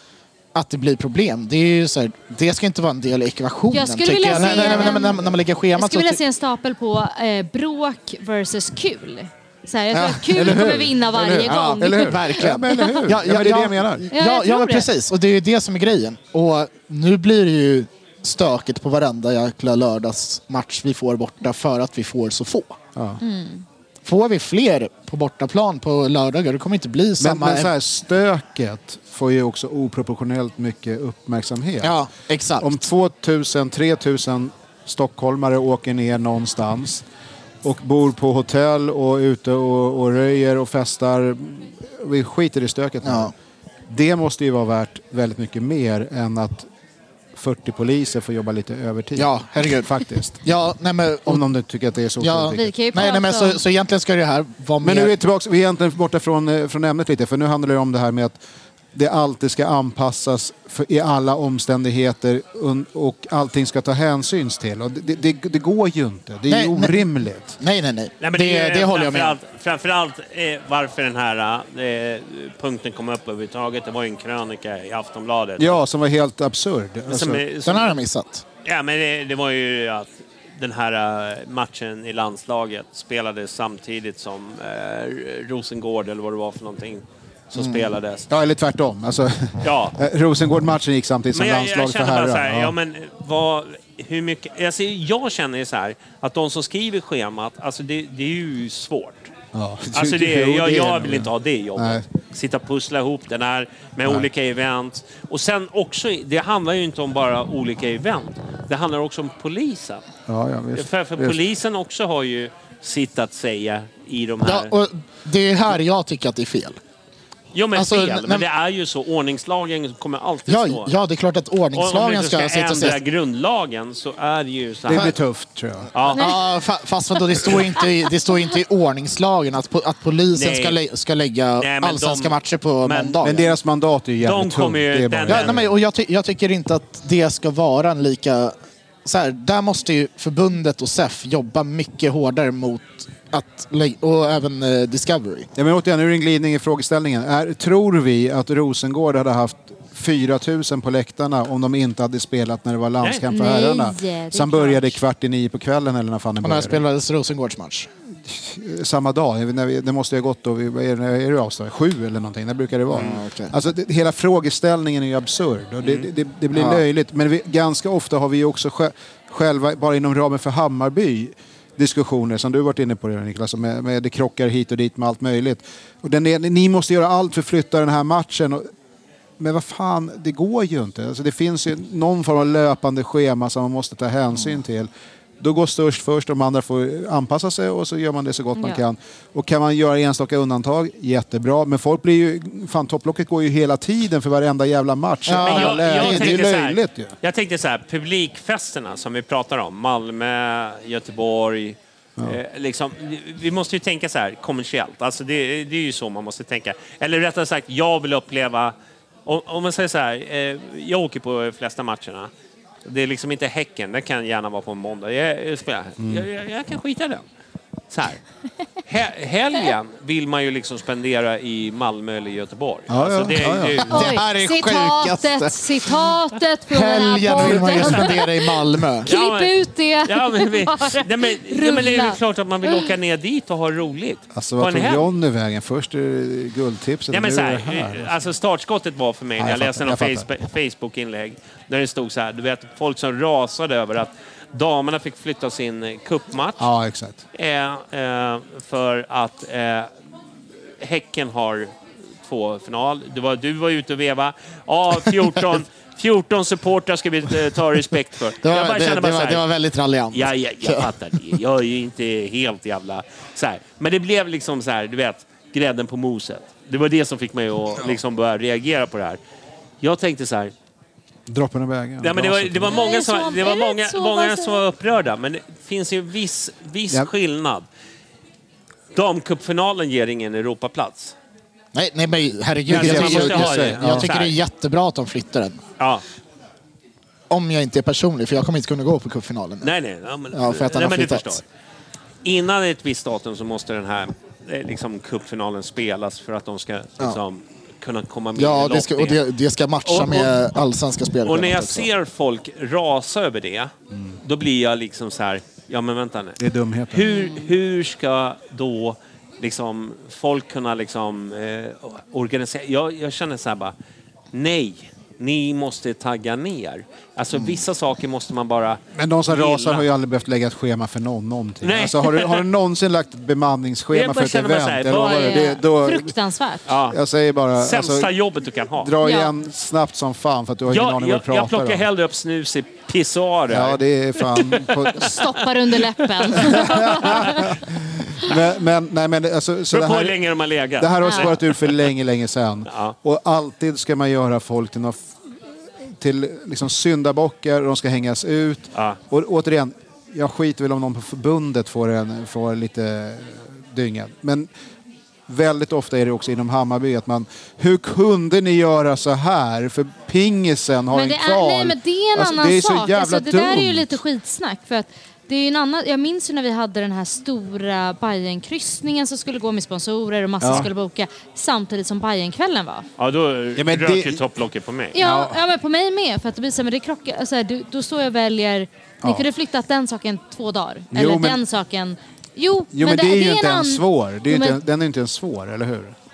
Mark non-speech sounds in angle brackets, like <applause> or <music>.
att det blir problem, det är ju så här, det ska inte vara en del i ekvationen. Jag skulle tycker vilja jag. Nej, se nej, nej, men en- när, man- när man lägger schemat Jag skulle vilja så... se en stapel på eh, bråk versus kul. Så här, jag tror att kul kommer vinna varje gång. Eller <laughs> hur? Verkligen. Ja, men, eller hur? Ja, men det är det jag menar. Ja, jag Ja, ja tror men det. precis. Och det är ju det som är grejen. Och nu blir det ju stökigt på varenda jäkla lördagsmatch vi får borta för att vi får så få. Mm. Får vi fler på bortaplan på lördagar, det kommer inte bli Men, samma... men så här, stöket får ju också oproportionellt mycket uppmärksamhet. ja, exakt. Om 2000-3000 stockholmare åker ner någonstans och bor på hotell och är ute och, och röjer och festar. Vi skiter i stöket nu. Ja. Det måste ju vara värt väldigt mycket mer än att 40 poliser får jobba lite övertid. Ja, herregud. Faktiskt. Ja, nej men... Om de nu tycker att det är så Ja, otroligt Vi viktigt. kan ju Nej, nej, men prata om- så, så egentligen ska det här vara Men mer... nu är vi tillbaka, vi är egentligen borta från, eh, från ämnet lite, för nu handlar det om det här med att det alltid ska anpassas för, i alla omständigheter un, och allting ska ta hänsyns till. Och det, det, det går ju inte. Det är Nej, ju nej. orimligt. Nej, nej, nej. Nej, men det, det, är ju håller jag med om. framförallt- Framförallt eh, varför den här eh, punkten kom upp överhuvudtaget. Det var ju en krönika i Aftonbladet. Ja, som var helt absurd. Alltså, Som, eh, Den som, har jag missat. ja, men det, det var ju att den här eh, matchen i landslaget spelades samtidigt som eh, Rosengård, eller vad det var för någonting, som Mm. spelades. ja, eller tvärtom. Alltså, Ja. <laughs> eh, Rosengård-matchen gick samtidigt som Men jag, jag landslaget för känner bara så herrar. här, Ja. ja men vad, hur mycket, alltså jag känner ju så här att de som skriver schemat, alltså det, det är ju svårt. Ja. Alltså det, Jo, jag, det är jag det. vill inte ha det jobbet. Nej. Sitta och pussla ihop den här med olika event. Och sen också, det handlar ju inte om bara olika event. Det handlar också om polisen. Ja, ja, visst, för för visst. polisen också har ju sitt att säga i de Ja, här... och det är här jag tycker att det är fel. jo men alltså, fel, när- men det är ju så. Ordningslagen kommer alltid Ja, stå. ja, det är klart att Och om du ordningslagen inte ska ska sitta och ändra säga... grundlagen så är det ju så här. Det blir tufft, tror jag. ja. Ja, fa- fast vadå, det står ju inte i, det står ju inte i ordningslagen att, po- att polisen Nej. ska, lä- ska lägga Nej, men allsvenska de- matcher på men- måndagar. Men deras mandat är ju jävligt De kommer ju- tungt. Det är den- bara- Ja, nej, men, och jag, ty- jag tycker inte att det ska vara en lika... Så här, där måste ju förbundet och SEF jobba mycket hårdare mot att... lä- Och även eh, Discovery. Ja, men återigen, nu är det en glidning i frågeställningen. Är, tror vi att Rosengård hade haft 4 000 på läktarna om de inte hade spelat när det var landskamp för Nej, herrarna? det är Som klart. började kvart i nio på kvällen eller när fan den Och när började. spelades Rosengårds match? Samma dag, när vi, det måste ju ha gått då, vi, vad är, det, är det avstånd? Sju eller någonting, det brukar det vara. okej. Alltså det, hela frågeställningen är ju absurd och det, det, det, det blir löjligt. Men vi, ganska ofta har vi ju också sj- själva, bara inom ramen för Hammarby, diskussioner som du varit inne på redan Niklas, med, med det krockar hit och dit med allt möjligt. Och den är, ni måste göra allt för att flytta den här matchen. Och, men vad fan, det går ju inte. Alltså det finns ju någon form av löpande schema som man måste ta hänsyn till. Då går störst först, de andra får anpassa sig och så gör man det så gott man Ja. kan. Och kan man göra enstaka undantag, jättebra. Men folk blir ju... Fan, topplocket går ju hela tiden för varenda jävla match. Ja, Alla Men jag, lägen. jag det är ju tänker så här, löjligt ju. jag tänkte så här, publikfesterna som vi pratar om, Malmö, Göteborg. Eh, liksom, vi måste ju tänka så här kommersiellt, alltså det, det är ju så man måste tänka. Eller rättare sagt, jag vill uppleva, om, om man säger så här, eh, jag åker på de flesta matcherna. Det är liksom inte Häcken, den kan gärna vara på en måndag. Jag, jag, spelar- Mm. jag, jag, jag kan skita i den. Så här. He, helgen vill man ju liksom spendera i Malmö eller Göteborg. Alltså Ja, ja, det, ja, ja. det- Oj, här är sjukaste. citatet, citatet från den Helgen här vill man ju podden. spendera i Malmö. <laughs> Klipp Ja, men- ut <laughs> det. Ja, men, vi, Bara nej, men, ja, men det är rulla. ju klart att man vill åka ner dit och ha roligt. Alltså På vad en tog helg. Johnny vägen? Först är det guldtipset Ja, och men nu så är det här, här. alltså startskottet var för mig Ja, när jag jag läste något fattar, jag fattar. Facebook- Facebook-inlägg där det stod så här, du vet folk som rasade över att damerna fick flytta sin eh, cupmatch Ja, exakt. eh, eh, för att eh, Häcken har två final. Du var, du var ute och veva. Ja, 14, 14 supportrar ska vi eh, ta respekt för. Det jag var, bara det, känner det, bara så var, här, det var väldigt raljant. Ja, ja, jag fattar det. Jag är ju inte helt jävla... Så här. Men det blev liksom så här, du vet, grädden på moset. Det var det som fick mig att liksom börja reagera på det här. Jag tänkte så här, Droppen och vägen. nej, men det, var, det var Nej, många så- som, det var är alltså. det många, så? många Vad som säger- var upprörda, men det finns ju en viss, viss Ja. skillnad. Damcupfinalen ger ingen Europaplats. Nej, nej, men herregud. Men Jag, vi måste ha det. tycker, Ja. jag tycker det är jättebra att de flyttar den. Ja. Om jag inte är personlig, för jag kommer inte kunna gå på cupfinalen. Nej, nej. Ja, men, Ja, för att han nej, men har du flyttat. förstår. Innan ett visst datum så måste den här eh, liksom, cupfinalen spelas för att de ska liksom, kunna komma med Ja, i det ska, och lottningen. det, det ska matcha Och- och- med allsvenska spel. Och när jag ser folk rasa över det, då blir jag liksom så här, ja men vänta nu. Mm. Det är dumheten. Hur, hur ska då liksom folk kunna liksom eh, organisera? Jag, jag känner så här bara, nej, ni måste tagga ner. Alltså vissa saker måste man bara Mm. Men de som gilla. rasar har ju aldrig behövt lägga ett schema för någon, någonting. Nej. Alltså, har, du, har du någonsin lagt Jag bemanningsschema bara för ett känner mig event? så här, eller vad vad var det? är- Det, då, Fruktansvärt. Ja. jag säger bara, Sämsta alltså, jobbet du kan ha. dra Ja. igen snabbt som fan för att du har ingen Jag, aning vad jag, du pratar jag plockar om. hellre upp snus i pissoarer. Ja, det är fan... På, Stoppar under läppen. <laughs> men, men, nej, men alltså, så Beror det på hur här, länge de har legat. det här har Ja. <laughs> spårat ur för länge, länge sedan. Ja. Och alltid ska man göra folk till något till liksom syndabockar och de ska hängas ut. Ja. Och återigen, jag skiter väl om någon på förbundet får, en, får lite dynga. Men väldigt ofta är det också inom Hammarby att man, hur kunde ni göra så här? För pingisen har Men det en kval. är, nej, men det är en Alltså, annan det är så sak. Jävla alltså, det där är ju dumt. lite skitsnack. För att det är ju en annan, jag minns ju när vi hade den här stora Bajenkryssningen som skulle gå med sponsorer och massa Ja. skulle boka samtidigt som Bajenkvällen var. Ja, då Ja, men rök det- ju topplocket på mig. Ja, ja. men på mig med. För att det blir så här, men det krockar, alltså, här, du, då står jag och väljer, ni kunde flyttat den saken två dagar. Jo, eller men- den saken. Jo, Jo men, det är ju inte en ens ann- svår. Det är ju Jo, inte, men, en- Den är inte ens svår, eller hur?